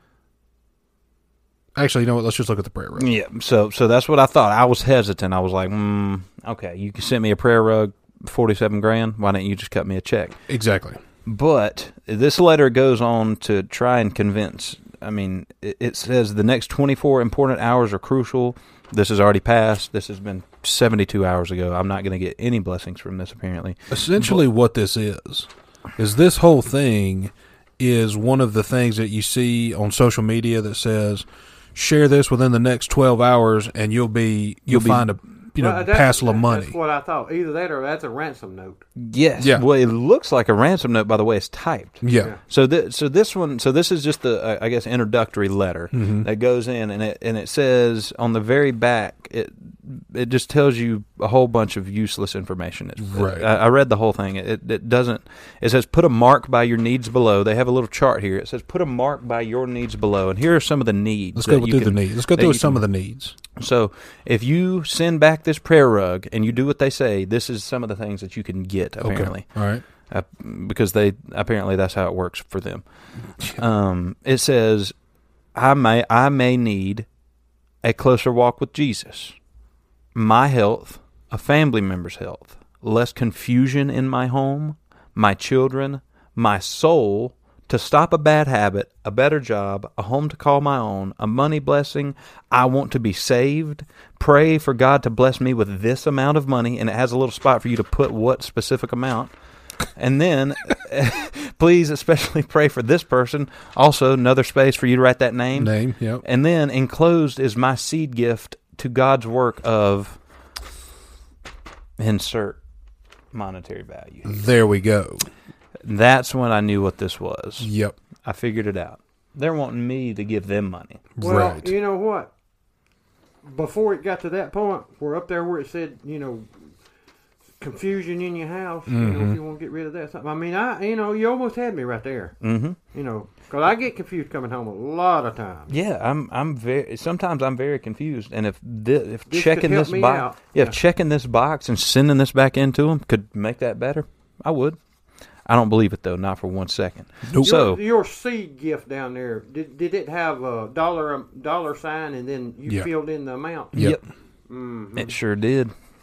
Actually, you know what? Let's just look at the prayer rug. Yeah, so so that's what I thought. I was hesitant. I was like, mm, okay, you sent me a prayer rug, forty-seven grand. Why didn't you just cut me a check? Exactly. But this letter goes on to try and convince. I mean, it, it says the next 24 important hours are crucial. This has already passed. This has been 72 hours ago. I'm not going to get any blessings from this, apparently. Essentially, what this is is this whole thing is one of the things that you see on social media that says share this within the next 12 hours and you'll be you'll, You'll be- find a you know Well, that's- passel of money That's what I thought. Either that or that's a ransom note. Yes. Yeah. Well, it looks like a ransom note by the way it's typed. yeah. Yeah. So this, so this one, so this is just the, uh, I guess, introductory letter Mm-hmm. that goes in, and it and it says on the very back, it it just tells you a whole bunch of useless information. It's, Right. I, I read the whole thing. It it doesn't. It says put a mark by your needs below. They have a little chart here. It says put a mark by your needs below, and here are some of the needs. let's that go you through can- the needs let's go that through you some can- of the needs so if you send back this prayer rug and you do what they say, this is some of the things that you can get apparently okay all right uh, because they apparently that's how it works for them. Um, it says, "I may I may need a closer walk with Jesus, my health, a family member's health, less confusion in my home, my children, my soul." To stop a bad habit, a better job, a home to call my own, a money blessing. I want to be saved. Pray for God to bless me with this amount of money. And it has a little spot for you to put what specific amount. And then, please especially pray for this person. Also, another space for you to write that name. name yep And then enclosed is my seed gift to God's work of insert monetary value. there we go That's when I knew what this was. yep I figured it out. They're wanting me to give them money. Well, right you know what? Before it got to that point, we're up there where it said, you know, confusion in your house. You Mm-hmm. know, if you want to get rid of that, something. I mean, I, you know, you almost had me right there. Mm-hmm. You know, because I get confused coming home a lot of times. Yeah, I'm. I'm very. Sometimes I'm very confused, and if thi- if This could checking help this me box, out. yeah, Yeah. if checking this box and sending this back into them could make that better, I would. I don't believe it though, not for one second. Nope. So your, your seed gift down there did, did it have a dollar um, dollar sign and then you Yeah. filled in the amount? Mm-hmm. Yep. it sure did.